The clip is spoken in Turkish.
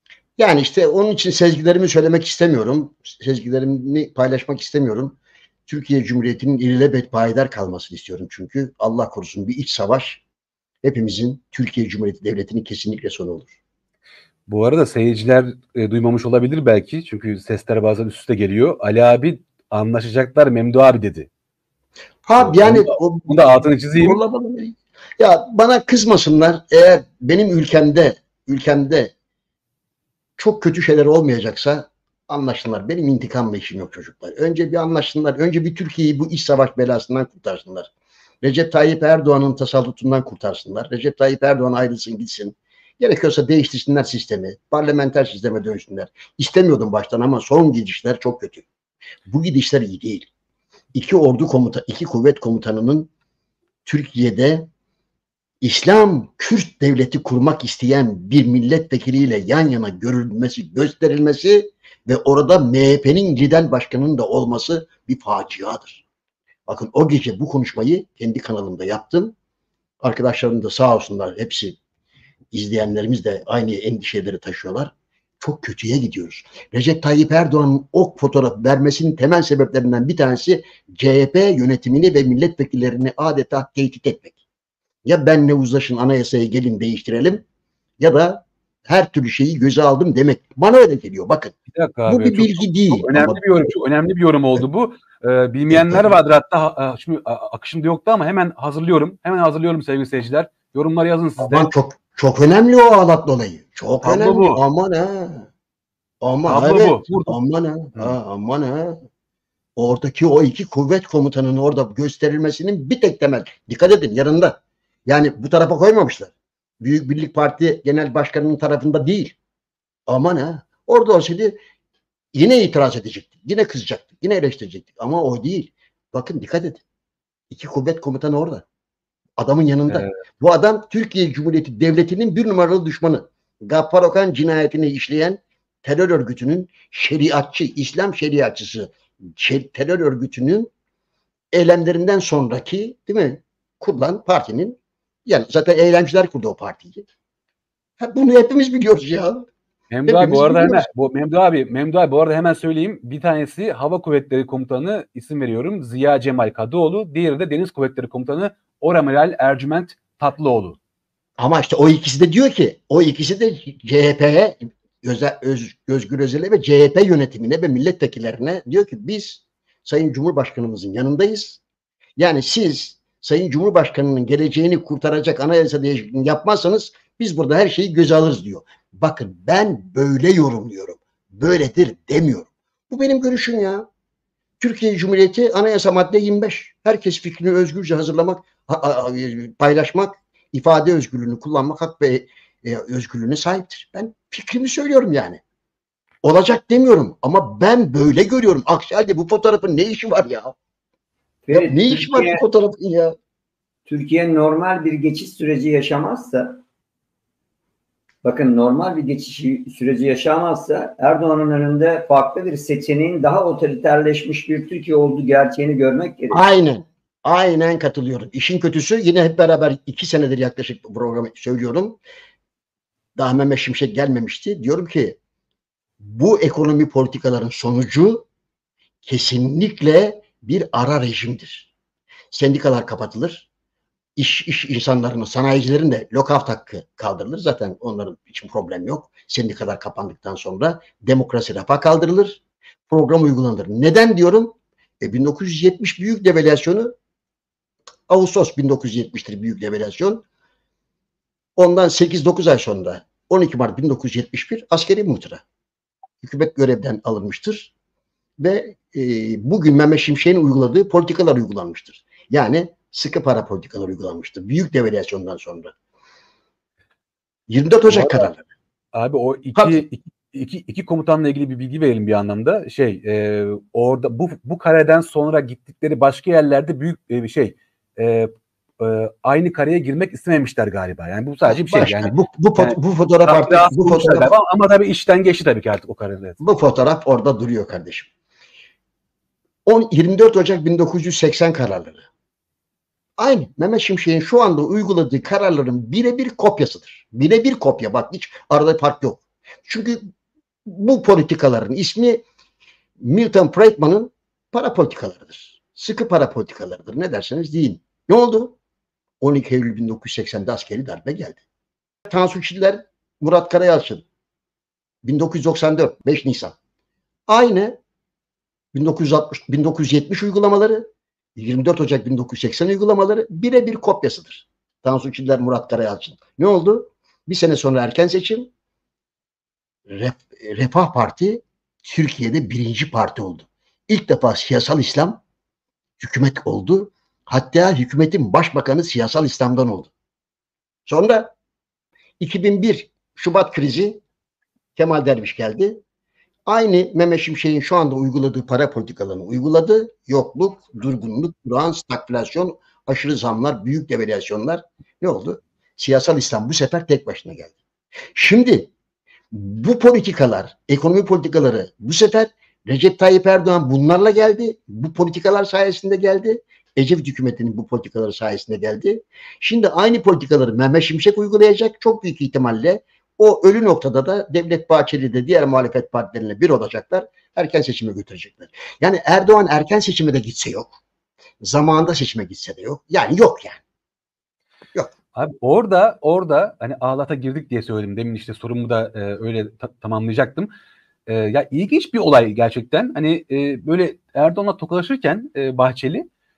Yani işte onun için sezgilerimi söylemek istemiyorum. Sezgilerimi paylaşmak istemiyorum. Türkiye Cumhuriyeti'nin ilelebet payidar kalmasını istiyorum çünkü. Allah korusun bir iç savaş hepimizin Türkiye Cumhuriyeti Devleti'nin kesinlikle sonu olur. Bu arada seyirciler e, duymamış olabilir belki çünkü sesler bazen üst üste geliyor. Ali abi anlaşacaklar Memdu abi dedi. Ha yani Bunu da- o, Bunu da altını çizeyim. Ya bana kızmasınlar eğer benim ülkemde ülkemde çok kötü şeyler olmayacaksa anlaşsınlar. Benim intikam işim yok çocuklar. Önce bir anlaşsınlar. Önce bir Türkiye'yi bu iç savaş belasından kurtarsınlar. Recep Tayyip Erdoğan'ın tasallutundan kurtarsınlar. Recep Tayyip Erdoğan ayrılsın gitsin. Gerekiyorsa değiştirsinler sistemi. Parlamenter sisteme dönsünler. İstemiyordum baştan ama son gidişler çok kötü. Bu gidişler iyi değil. İki ordu komuta, iki kuvvet komutanının Türkiye'de İslam Kürt devleti kurmak isteyen bir milletvekiliyle yan yana görülmesi, gösterilmesi ve orada MHP'nin lider başkanının da olması bir faciadır. Bakın o gece bu konuşmayı kendi kanalımda yaptım. Arkadaşlarım da sağ olsunlar hepsi izleyenlerimiz de aynı endişeleri taşıyorlar. Çok kötüye gidiyoruz. Recep Tayyip Erdoğan'ın o fotoğraf vermesinin temel sebeplerinden bir tanesi CHP yönetimini ve milletvekillerini adeta tehdit etmek. Ya benle uzlaşın anayasayı gelin değiştirelim ya da her türlü şeyi göze aldım demek. Bana öyle geliyor bakın. Bir dakika bu abi. bir çok- bilgi değil. Çok önemli ama bir yorum. Çok önemli bir yorum oldu bu. Ee, bilmeyenler vardır hatta ha- şimdi akışımda yoktu ama hemen hazırlıyorum. Hemen hazırlıyorum sevgili seyirciler. Yorumlar yazın siz de. Aman çok çok önemli o ağlatma olayı. Çok Tablo önemli. bu. Aman ha. Aman Tablo evet. bu. Aman ha. ha. Aman ha. Oradaki o iki kuvvet komutanının orada gösterilmesinin bir tek temel. Dikkat edin yanında. Yani bu tarafa koymamışlar. Büyük Birlik Parti Genel Başkanı'nın tarafında değil. Aman ha. Orada olsaydı yine itiraz edecektik. Yine kızacaktık. Yine eleştirecektik. Ama o değil. Bakın dikkat edin. İki kuvvet komutanı orada. Adamın yanında. Evet. Bu adam Türkiye Cumhuriyeti Devleti'nin bir numaralı düşmanı. Gaffar Okan cinayetini işleyen terör örgütünün şeriatçı, İslam şeriatçısı şer- terör örgütünün eylemlerinden sonraki değil mi? Kurulan partinin yani zaten eylemciler kurdu o partiyi. Ha, bunu hepimiz biliyoruz ya. Memdu abi bu arada hemen bu Memdu abi Memdu abi bu arada hemen söyleyeyim. Bir tanesi Hava Kuvvetleri Komutanı isim veriyorum Ziya Cemal Kadıoğlu. Diğeri de Deniz Kuvvetleri Komutanı Oramiral Ercüment Tatlıoğlu. Ama işte o ikisi de diyor ki o ikisi de CHP'ye Öze- Öz, Özgür Özel'e ve CHP yönetimine ve milletvekillerine diyor ki biz Sayın Cumhurbaşkanımızın yanındayız. Yani siz Sayın Cumhurbaşkanının geleceğini kurtaracak anayasa değişikliğini yapmazsanız biz burada her şeyi göze alırız diyor. Bakın ben böyle yorumluyorum. Böyledir demiyorum. Bu benim görüşüm ya. Türkiye Cumhuriyeti Anayasa madde 25. Herkes fikrini özgürce hazırlamak, ha- ha- paylaşmak, ifade özgürlüğünü kullanmak hak ve e, özgürlüğüne sahiptir. Ben fikrimi söylüyorum yani. Olacak demiyorum ama ben böyle görüyorum. Aksi halde bu fotoğrafın ne işi var ya? Ya ne işi var Türkiye- bu fotoğrafın ya? Türkiye normal bir geçiş süreci yaşamazsa bakın normal bir geçiş süreci yaşamazsa Erdoğan'ın önünde farklı bir seçeneğin daha otoriterleşmiş bir Türkiye olduğu gerçeğini görmek gerekiyor. Aynen. Aynen katılıyorum. İşin kötüsü yine hep beraber iki senedir yaklaşık bu programı söylüyorum. Daha Mehmet Şimşek gelmemişti. Diyorum ki bu ekonomi politikaların sonucu kesinlikle bir ara rejimdir. Sendikalar kapatılır. İş, iş insanlarının, sanayicilerin de lockout hakkı kaldırılır. Zaten onların için problem yok. Sendikalar kapandıktan sonra demokrasi rafa kaldırılır. Program uygulanır. Neden diyorum? E, 1970 büyük devalüasyonu Ağustos 1970'tir büyük devalüasyon. Ondan 8-9 ay sonra 12 Mart 1971 askeri muhtıra. Hükümet görevden alınmıştır ve e, bugün Mehmet Şimşek'in uyguladığı politikalar uygulanmıştır. Yani sıkı para politikalar uygulanmıştır. Büyük devalüasyondan sonra. 24 Ocak kararı. Abi o Tabii. iki, iki, iki, iki komutanla ilgili bir bilgi verelim bir anlamda. Şey e, orada bu bu kareden sonra gittikleri başka yerlerde büyük e, bir şey e, e, aynı kareye girmek istememişler galiba. Yani bu sadece bir şey. Başka. Yani bu, bu, yani bu fotoğraf artık bu fotoğraf, galiba ama tabii işten geçti tabii ki artık o kararı. bu fotoğraf orada duruyor kardeşim. 10, 24 Ocak 1980 kararları. Aynı Mehmet Şimşek'in şu anda uyguladığı kararların birebir kopyasıdır. Birebir kopya bak hiç arada fark yok. Çünkü bu politikaların ismi Milton Friedman'ın para politikalarıdır. Sıkı para politikalarıdır. Ne derseniz deyin. Ne oldu? 12 Eylül 1980'de askeri darbe geldi. Tansu Çiller, Murat Karayalçın. 1994, 5 Nisan. Aynı 1960, 1970 uygulamaları, 24 Ocak 1980 uygulamaları birebir kopyasıdır. Tansu Çiller, Murat Karayalçın. Ne oldu? Bir sene sonra erken seçim. Ref- Refah Parti Türkiye'de birinci parti oldu. İlk defa siyasal İslam hükümet oldu. Hatta hükümetin başbakanı siyasal İslam'dan oldu. Sonra 2001 Şubat krizi Kemal Derviş geldi. Aynı Mehmet Şimşek'in şu anda uyguladığı para politikalarını uyguladı. Yokluk, durgunluk, durağan, stagflasyon, aşırı zamlar, büyük devalüasyonlar. Ne oldu? Siyasal İslam bu sefer tek başına geldi. Şimdi bu politikalar, ekonomi politikaları bu sefer Recep Tayyip Erdoğan bunlarla geldi. Bu politikalar sayesinde geldi. Ecevit hükümetinin bu politikaları sayesinde geldi. Şimdi aynı politikaları Mehmet Şimşek uygulayacak. Çok büyük ihtimalle o ölü noktada da Devlet Bahçeli de diğer muhalefet partilerine bir olacaklar. Erken seçime götürecekler. Yani Erdoğan erken seçime de gitse yok. Zamanında seçime gitse de yok. Yani yok yani. Abi orada orada hani ağlata girdik diye söyledim. Demin işte sorumu da e, öyle ta- tamamlayacaktım. E, ya ilginç bir olay gerçekten. Hani e, böyle Erdoğan'la tokalaşırken e, Bahçeli